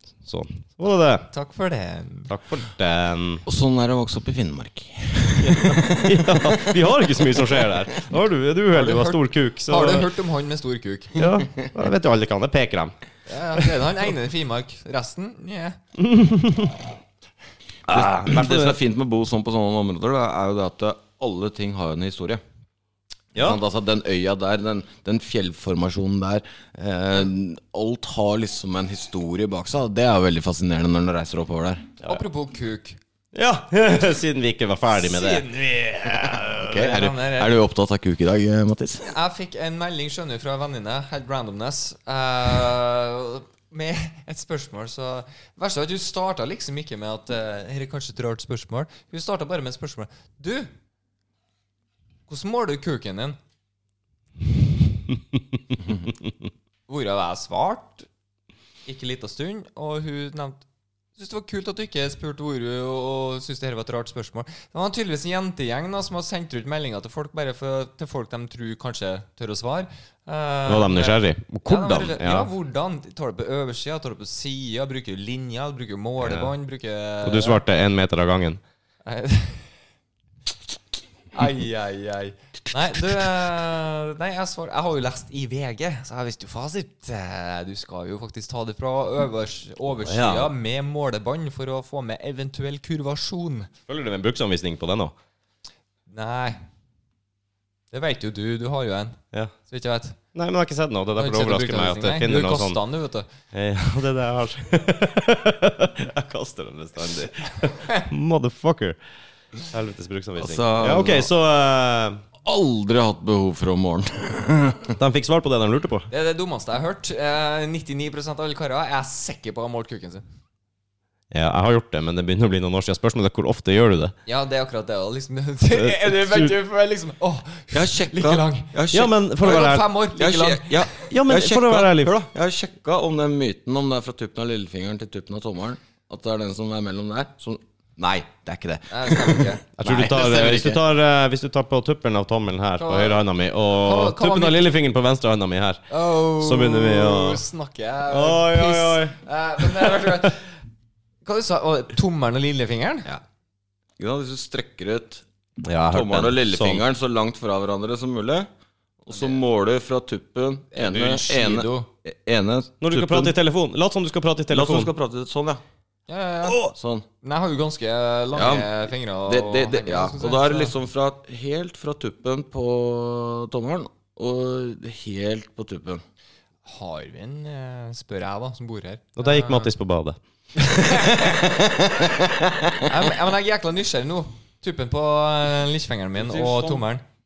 Sånn. Så var det det. Takk for det. Takk for den. Og sånn er det å vokse opp i Finnmark. Ja, vi har ikke så mye som skjer der. Har du, er du uheldig og har stor kuk, så Har du hørt om han med stor kuk? Ja, jeg vet jo alle kan det. Peker dem. Ja, ja, det er han ene i Finnmark. Resten? Nja. Ah, Men det som er fint med å bo sånn på sånne områder, da, er jo det at eh, alle ting har en historie. Ja. Sant? Altså, den øya der, den, den fjellformasjonen der eh, Alt har liksom en historie bak seg. og Det er jo veldig fascinerende når du reiser oppover der. Apropos kuk. ja, siden vi ikke var ferdig med det. Siden eh, vi Ok, er, Ja, du, det er- er du opptatt av kuk i dag, eh, Mattis? Jeg fikk en melding skjønner du, fra en venninne, helt randomness, eh, med et spørsmål. Så verst er at hun starta liksom ikke med at eh, Her er kanskje et rart spørsmål. Hun starta bare med et spørsmål. Du, hvordan måler du kuken din? Hvorav jeg svarte ikke lita stund, og hun nevnte Syns det var kult at du ikke spurte hvor hun og syntes det her var et rart spørsmål. Det var tydeligvis en jentegjeng da, som har sendt ut meldinger til folk bare for, til folk de tror kanskje tør å svare. Eh, Var de nysgjerrig? Ja, Hvordan? de var- ja, Ja. hvordan? Tar du på oversida, tar du på sida, bruker du linjer, bruker du målebånd, bruker Og du svarte én meter av gangen. Ai, ai, ai. Nei, du eh, Nei, jeg, svar, jeg har jo lest i VG, så jeg visste jo fasit. Eh, Du skal jo faktisk ta det fra øvers, oversida Ja. med målebånd for å få med eventuell kurvasjon. Følger du med en bruksanvisning på den òg? Nei. Det vet jo du. Du har jo en, Ja. så vidt jeg vet. Nei, men jeg har ikke sett noe. Det er derfor det Jeg har ikke overrasker sett du meg at bruker den, jeg nei. finner noe sånn. Du kaster den, vet du. Ja, det er det jeg har. jeg kaster den bestandig. Motherfucker. Helvetes bruksanvisning. Altså- ja, ok, så eh, Aldri hatt behov for om morgenen. de fikk svar på det de lurte på? Det er det dummeste jeg har hørt. Eh, 99 av alle karer er sikre på å ha målt kuken sin. Ja, jeg har gjort det, men det begynner å bli noen år siden. Spørsmålet er hvor ofte gjør du det? Ja, det er akkurat det. og Liksom, det er det vet du, for jeg liksom Åh, Jeg har sjekka Like lang. Jeg har Ja, sjek- men for å det har gått være ærlig fem år. jeg Like har lang. sjek- ja. Ja, men Jeg har for å sjekka- være ærlig Hør da, jeg har sjekka om den myten, om det er fra tuppen av lillefingeren til tuppen av tommelen, at det er den som er mellom der, som Nei, det er ikke det. Nei, det stemmer ikke. jeg tror du Nei, det tar, stemmer hvis, du ikke. tar, eh, hvis du tar på tuppen av tommelen her på Hva- høyre handa mi, og hva- hva var tuppen av mitt- lillefingeren på venstre handa mi her Oh, Så begynner vi å- snakke. eh, Oi, oi, oi. piss. Eh, men det er akkurat- Hva du sa du? Tommelen og lillefingeren? Ja. Ikke sant? Hvis du strekker ut ja, jeg hørte tommelen og den. sånn. lillefingeren så langt fra hverandre som mulig, og så måler du fra tuppen ene, ene, Bushido. ene Sånn. Når du skal prate i telefon, lat som du skal prate i La oss telefon. skal prate sånn, ja. Ja, ja, ja. Sånn. Nei, jeg har jo ganske lange fingre. Og Det, det, det, henger, ja. skal Og jeg si, da er det så- liksom fra, helt fra tuppen på tommelen og helt på tuppen. Har vi en, eh, spør jeg, da, som bor her. Og der gikk Mattis på badet. Jeg, men- jeg, men jeg er jækla nysgjerrig nå. Tuppen på eh, lillefingeren min sier og sånn. tommelen.